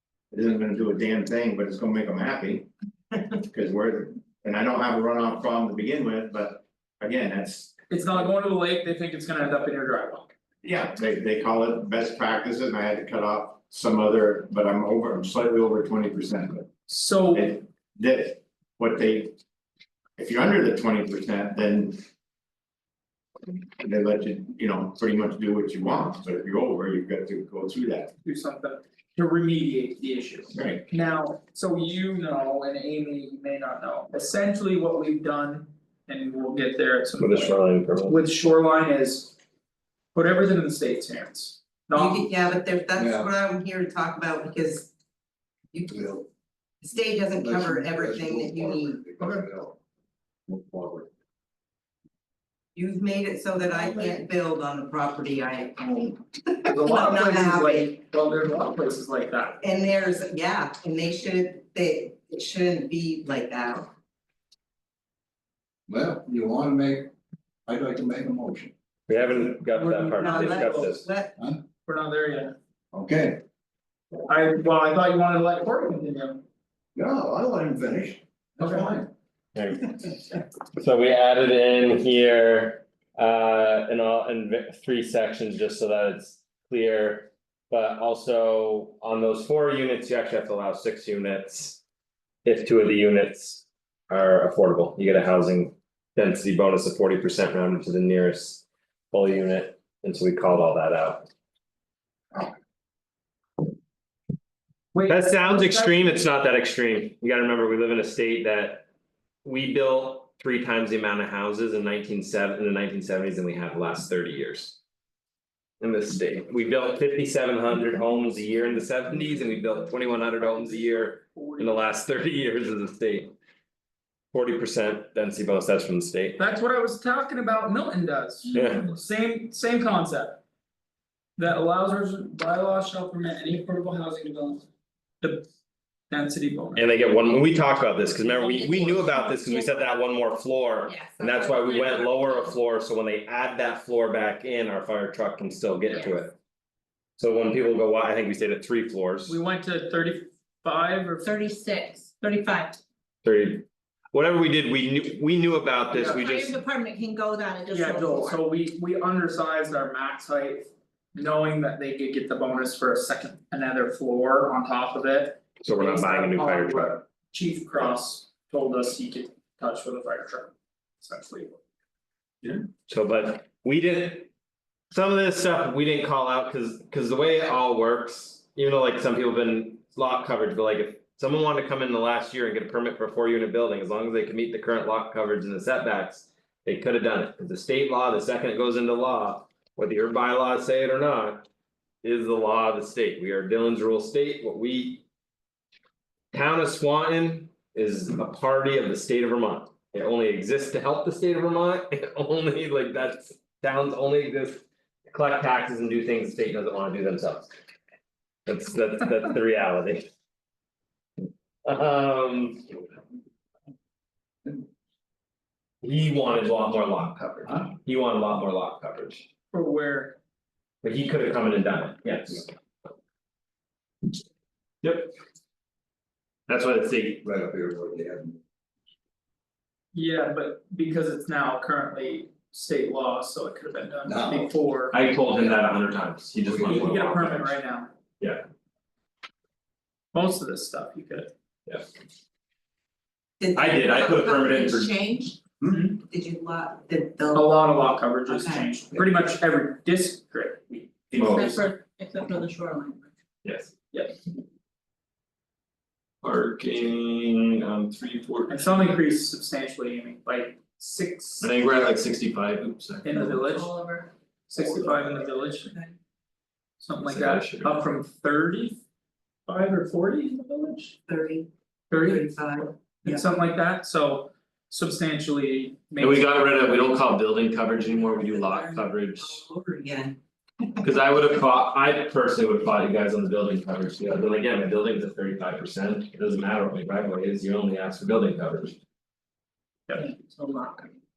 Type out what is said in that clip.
It isn't gonna do a damn thing, but it's gonna make them happy. Cause we're, and I don't have a runoff problem to begin with, but again, that's, It's not going to the lake, they think it's gonna end up in your driveway. yeah, they, they call it best practices, and I had to cut off some other, but I'm over, I'm slightly over twenty percent, but. So, It, this, what they. If you're under the twenty percent, then. They let you, you know, pretty much do what you want, but if you're over, you've got to go through that, do something to remediate the issue. right? Now, so you know, and Amy you may not know, essentially what we've done, and we'll get there at some With point. a shoreline permit, With shoreline is. Put everything in the state's hands, You not, get- Yeah, but there, that's Yeah. what I'm here to talk about because. You, the We'll- state doesn't let's- cover let's everything move that you forward. need, Because we'll Move forward. you've made it so that I can't build on the property I own. there's a lot of Not places like, happy. well, there's a lot of places like that. And there's, yeah, and they should, they, it shouldn't be like that, Well, you wanna make, I'd like to make a motion, we haven't got to that no, part, we've got let, this, let, We're not there yet, okay? I, well, I thought you wanted to let Cory continue, Yeah, I'll let him finish, that's Okay. fine. so we added in here. Uh, in all, in v- three sections, just so that it's clear. But also on those four units, you actually have to allow six units. If two of the units are affordable, you get a housing density bonus of forty percent rounded to the nearest full unit, and so we called all that out. wait. That sounds extreme, it's not that extreme, you gotta remember, we live in a state that. We built three times the amount of houses in nineteen seven, in the nineteen seventies than we have the last thirty years. In this state, we built fifty seven hundred homes a year in the seventies and we built twenty one hundred homes a year in the last thirty years as a state. Forty percent density bonus, that's from the state, That's what I was talking about, Milton does. yeah, Same, same concept. That allows us, bylaws shall permit any affordable housing development. The density bonus. and they get one, we talked about this, cause remember, we we knew about this, cause we said that one more floor. yes. And that's why we went lower a floor, so when they add that floor back in, our fire truck can still get to it. So when people go, why, I think we stayed at three floors, We went to thirty five or Thirty-six, thirty-five. thirty. Whatever we did, we knew, we knew about this, we Fire just, Department can go down and just. Yeah, look Joel, for it. so we we undersized our max height. Knowing that they could get the bonus for a second, another floor on top of it. so we're not based buying a new on fire what truck. Chief Cross told us he could touch with a fire truck. Essentially. So, but we didn't. Some of this stuff we didn't call out, cause, cause the way it all works, even though like some people have been lot coverage, but like if. Someone wanted to come in the last year and get a permit for a four unit building, as long as they can meet the current lot coverage and the setbacks. They could have done it, 'Cause the state law, the second it goes into law, whether your bylaws say it or not. Is the law of the state, we are Dylan's rural state, what we. Town of Swanton is a party of the state of Vermont. It only exists to help the state of Vermont, it only like that's, towns only exist. to Collect taxes and do things the state doesn't wanna do themselves. That's that's that's the reality. Um. He wanted a lot more lot coverage, he wanted a lot more lot coverage, For where, but he could have come in and done it, yes. Yep. That's why the state Right up here where they had. yeah, but because it's now currently state law, so it could have been done No. before. I told him that a hundred times, he just You wanted. can get a one. permit right now. Yeah. Most of this stuff you could, I did, I put a permit in for- Mm-hmm. Oh. Change, a did you lot, did the. lot of lot coverage has Okay. changed, pretty much every district, we, Oh, Except for, except for the shoreline. yes. Yep. Parking on three four. and some increased substantially, I mean, like six I think we're at like sixty five, oops, sorry. in the village, All over. sixty-five in the village. Okay. Something like So that that, should be- up from thirty five or forty in the village, Thirty, thirty, thirty-five, yeah. and something like that, so substantially. And we makes- got rid of, we don't call building coverage anymore, we do lot coverage, all over again, cause I would have fought, I personally would have fought you guys on the building coverage, yeah, but again, my building's at thirty five percent. It doesn't matter what my driveway is, you only ask for building coverage. So lot coverage.